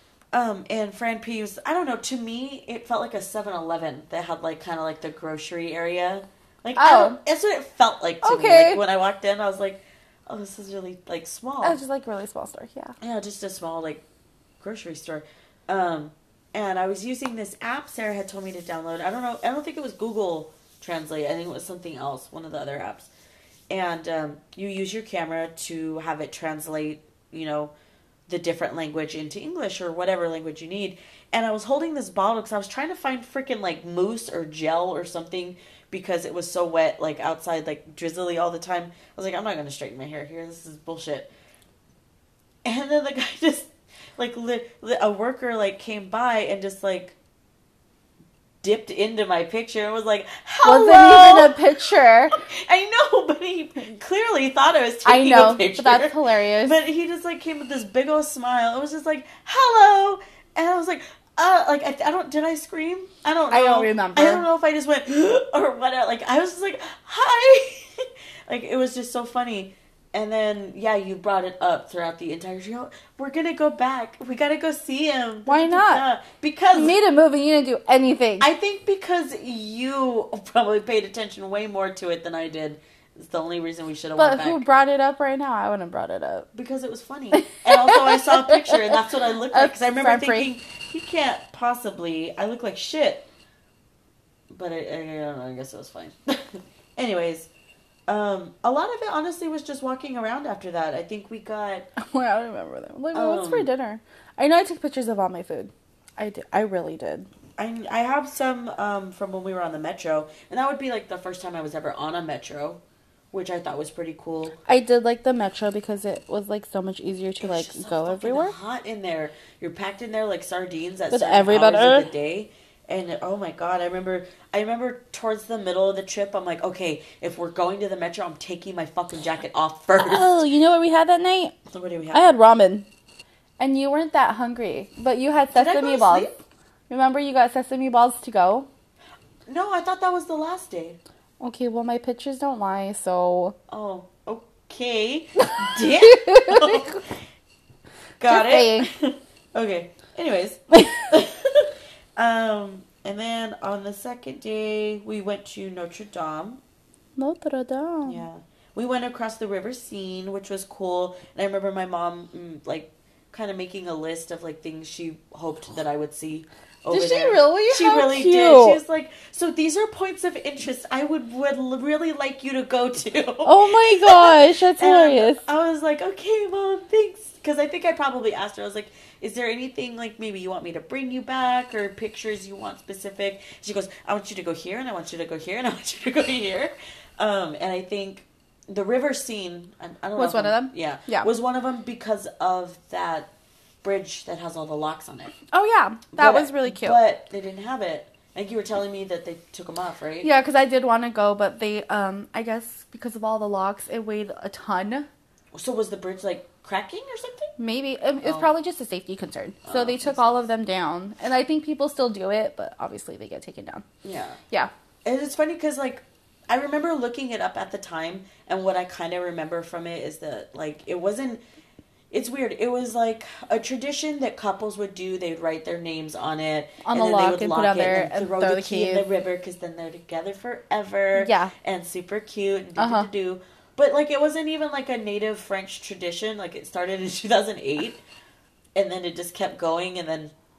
Um, and Fran P's, I don't know, to me, it felt like a 7 Eleven that had, like, kind of like the grocery area. Like, I Oh. don't- that's what it felt like to me. Okay. Oh, Like, when I walked in, I was like, oh, this is really, like, small. It was just like really small store, yeah. Yeah, just a small like grocery store. Um, and I was using this app Sarah had told me to download. I don't know. I don't think it was Google Translate. I think it was something else, one of the other apps. And um, you use your camera to have it translate, you know, the different language into English or whatever language you need. And I was holding this bottle because I was trying to find freaking like mousse or gel or something because it was so wet, like outside, like drizzly all the time. I was like, I'm not going to straighten my hair here. This is bullshit. And then the guy just, like, li- li- a worker, like, came by and just, like, dipped into my picture and was like, hello. Wasn't even a picture. I know, but he clearly thought I was I taking know, a picture. but that's hilarious. But he just like came with this big old smile. It was just like, "Hello," and I was like, "Uh, like I, I don't. Did I scream? I don't. Know. I don't remember. I don't know if I just went or whatever. Like I was just like, "Hi," like it was just so funny. And then yeah, you brought it up throughout the entire show. We're gonna go back. We gotta go see him. Why not? Because you made a move and you didn't do anything. I think because you probably paid attention way more to it than I did. It's the only reason we should have went but back who brought it up right now? I wouldn't have brought it up. because it was funny. And also, I saw a picture, and that's what I looked like. Because I remember That's Frank thinking, he can't possibly. I look like shit. But I, I don't know. I guess it was fine. Anyways, um, a lot of it honestly was just walking around after that. I think we got. Well, I don't remember them. Like, what's Um, for dinner? I know I took pictures of all my food. I did. I really did. I I have some um, from when we were on the metro, and that would be like the first time I was ever on a metro, which I thought was pretty cool. I did like the metro because it was like so much easier to It was like just so go fucking everywhere. Hot in there, you're packed in there like sardines at With certain hours everybody. of the day, And oh my god, I remember I remember towards the middle of the trip I'm like, okay, if we're going to the metro, I'm taking my fucking jacket off first. Oh, you know what we had that night? So what do we have? I had ramen. And you weren't that hungry, but you had I go sesame to balls. sleep? Remember you got sesame balls to go? no, I thought that was the last day. Okay, well my pictures don't lie, so Oh, okay. Damn. Got Just it. okay. Anyways, um, and then on the second day we went to Notre Dame. Notre Dame. Yeah. Mm-hmm. We went across the river scene, which was cool. And I remember my mom, mm, like, kind of making a list of, like, things she hoped that I would see. Over she there. really? She How really cute. did. She was like, so these are points of interest I would, would l- really like you to go to. Oh my gosh, that's And hilarious. I was like, okay, mom, thanks. Because I think I probably asked her, I was like, is there anything like maybe you want me to bring you back or pictures you want specific? She goes, I want you to go here and I want you to go here and I want you to go here. Um, and I think the river scene I, I don't Was know if one of I'm- them? Yeah, Yeah. was one of them because of that bridge that has all the locks on it. Oh yeah, that But- was really cute. But they didn't have it. Like you were telling me that they took them off, right? Yeah, because I did want to go, but they, um, I guess because of all the locks, it weighed a ton. So was the bridge like cracking or something? Maybe it, it's Oh. probably just a safety concern. So Oh, they took makes all of them down, and I think people still do it, but obviously they get taken down. Yeah. Yeah, And it's funny because like I remember looking it up at the time, and what I kind of remember from it is that like it wasn't. It's weird. It was like a tradition that couples would do. They'd write their names on it On the lock and put on there then and throw the key in key. the river because then they're together forever. Yeah. and super cute and do Uh-huh. do do. do. But like it wasn't even like a native French tradition. Like it started in 2008, and then it just kept going, and then